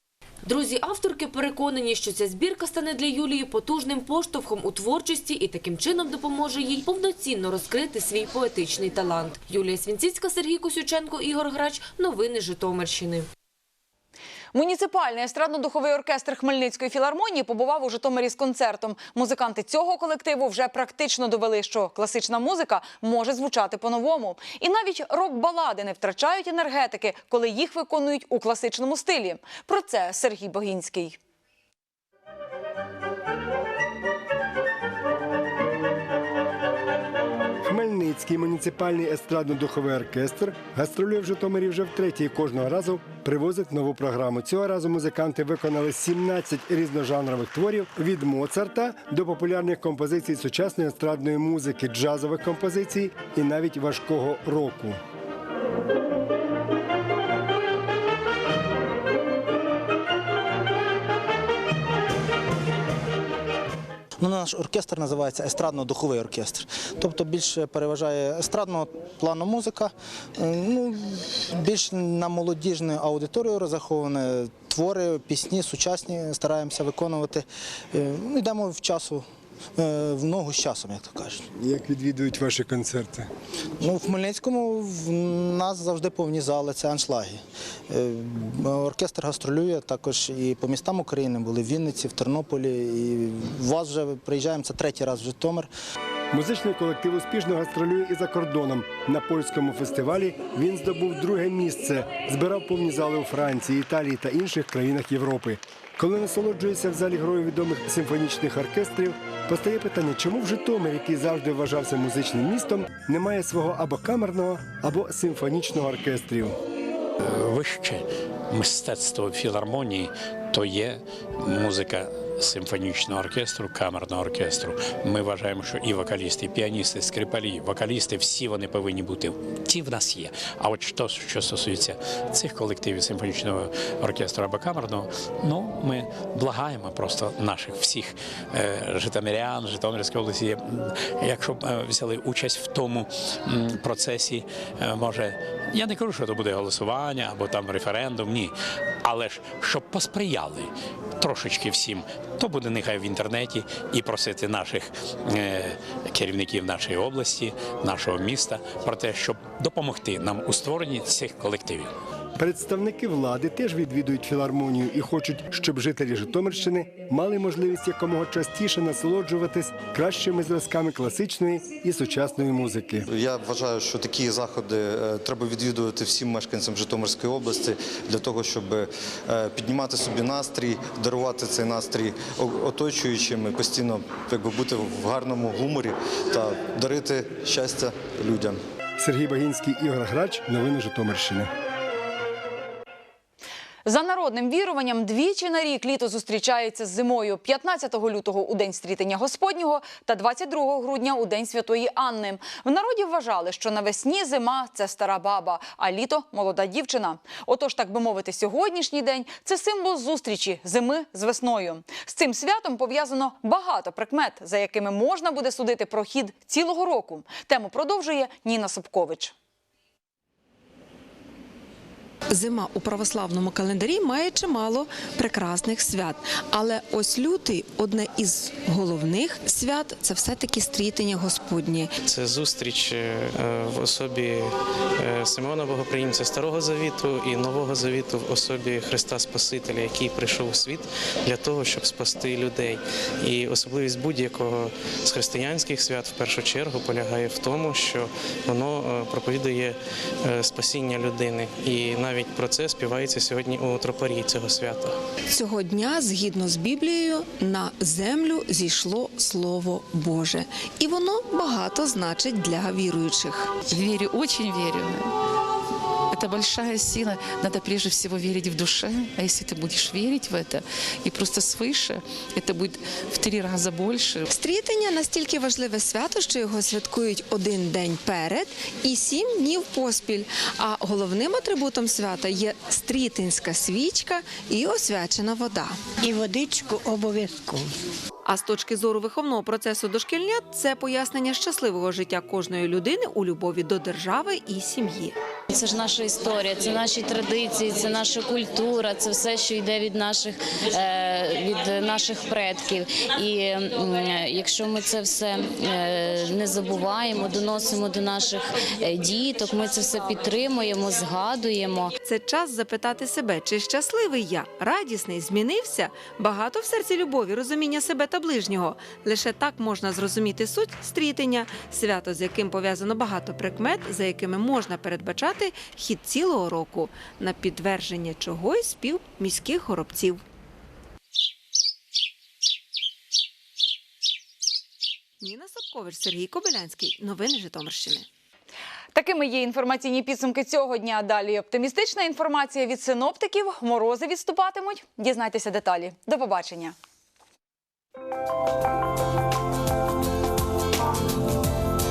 Друзі авторки переконані, що ця збірка стане для Юлії потужним поштовхом у творчості і таким чином допоможе їй повноцінно розкрити свій поетичний талант. Юлія Свінціцька, Сергій Косюченко, Ігор Грач. Новини Житомирщини. Муніципальний естрадно-духовий оркестр Хмельницької філармонії побував у Житомирі з концертом. Музиканти цього колективу вже практично довели, що класична музика може звучати по-новому. І навіть рок-балади не втрачають енергетики, коли їх виконують у класичному стилі. Про це Сергій Богінський. Хмельницький муніципальний естрадно-духовий оркестр гастролює в Житомирі вже втретє і кожного разу привозить нову програму. Цього разу музиканти виконали 17 різножанрових творів від Моцарта до популярних композицій сучасної естрадної музики, джазових композицій і навіть важкого року. Наш оркестр називається естрадно-духовий оркестр. Тобто більше переважає естрадного плану музика, е, ну, більш на молодіжну аудиторію розраховане. Твори, пісні сучасні стараємося виконувати. Е, ну, Йдемо в часу, в ногу з часом, як то кажуть. Як відвідують ваші концерти? Ну, в Хмельницькому в нас завжди повні зали, це аншлаги. Е, Оркестр гастролює також і по містам України, були в Вінниці, в Тернополі. І в вас вже приїжджаємо, це третій раз в Житомир. Музичний колектив успішно гастролює і за кордоном. На польському фестивалі він здобув друге місце, збирав повні зали у Франції, Італії та інших країнах Європи. Коли насолоджується в залі грою відомих симфонічних оркестрів, постає питання, чому в Житомир, який завжди вважався музичним містом, немає свого або камерного, або симфонічного оркестрів. Вище мистецтво філармонії то є музика симфонічного оркестру, камерного оркестру. Ми вважаємо, що і вокалісти, і піаністи, скрипалі, вокалісти всі вони повинні бути. Ті в нас є. А от що, що стосується цих колективів симфонічного оркестру або камерного, ну ми благаємо просто наших всіх е, житомирян, Житомирської області, якщо б е, взяли участь в тому процесі, е, може. Я не кажу, що це буде голосування або там референдум, ні. Але ж щоб посприяли трошечки всім, то буде нехай в інтернеті і просити наших е, керівників нашої області, нашого міста про те, щоб допомогти нам у створенні цих колективів. Представники влади теж відвідують філармонію і хочуть, щоб жителі Житомирщини мали можливість якомога частіше насолоджуватись кращими зразками класичної і сучасної музики. Я вважаю, що такі заходи е, треба відвідувати всім мешканцям Житомирської області для того, щоб е, піднімати собі настрій, дарувати цей настрій оточуючим постійно якби бути в гарному гуморі та дарити щастя людям. Сергій Багінський, Ігор Грач, новини Житомирщини. За народним віруванням, двічі на рік літо зустрічається з зимою 15 лютого у день стрітення Господнього та 22 грудня у день Святої Анни. В народі вважали, що навесні зима це стара баба, а літо молода дівчина. Отож, так би мовити, сьогоднішній день це символ зустрічі зими з весною. З цим святом пов'язано багато прикмет, за якими можна буде судити про хід цілого року. Тему продовжує Ніна Собкович. Зима у православному календарі має чимало прекрасних свят. Але ось лютий одне із головних свят це все-таки стрітення Господнє. Це зустріч е, в особі е, Симеона Богоприємця Старого Завіту і Нового Завіту в особі Христа Спасителя, який прийшов у світ для того, щоб спасти людей. І особливість будь-якого з християнських свят в першу чергу полягає в тому, що воно е, проповідує спасіння людини. І навіть про це співається сьогодні у тропарі цього свята. Цього дня, згідно з Біблією, на землю зійшло Слово Боже, і воно багато значить для віруючих. Вірю, очень верю это большая сила. Надо прежде всего верить в душе. А если ты будешь верить в это, и просто свыше, это будет в три рази більше. Стрітення настільки важливе свято, що його святкують один день перед і сім днів поспіль. А головним атрибутом свята є стрітинська свічка і освячена вода. І водичку обов'язково. А з точки зору виховного процесу дошкільня це пояснення щасливого життя кожної людини у любові до держави і сім'ї. Це ж наша історія, це наші традиції, це наша культура, це все, що йде від наших е, від наших предків. І якщо ми це все е, не забуваємо, доносимо до наших е, діток, ми це все підтримуємо, згадуємо. Це час запитати себе, чи щасливий я, радісний, змінився, багато в серці любові, розуміння себе та ближнього. Лише так можна зрозуміти суть стрітення, свято, з яким пов'язано багато прикмет, за якими можна передбачати хід цілого року, на підтвердження чого й спів міських горобців. Ніна Сапкович, Сергій Кобилянський. Новини Житомирщини. Такими є інформаційні підсумки цього дня. Далі оптимістична інформація від синоптиків. Морози відступатимуть. Дізнайтеся деталі. До побачення.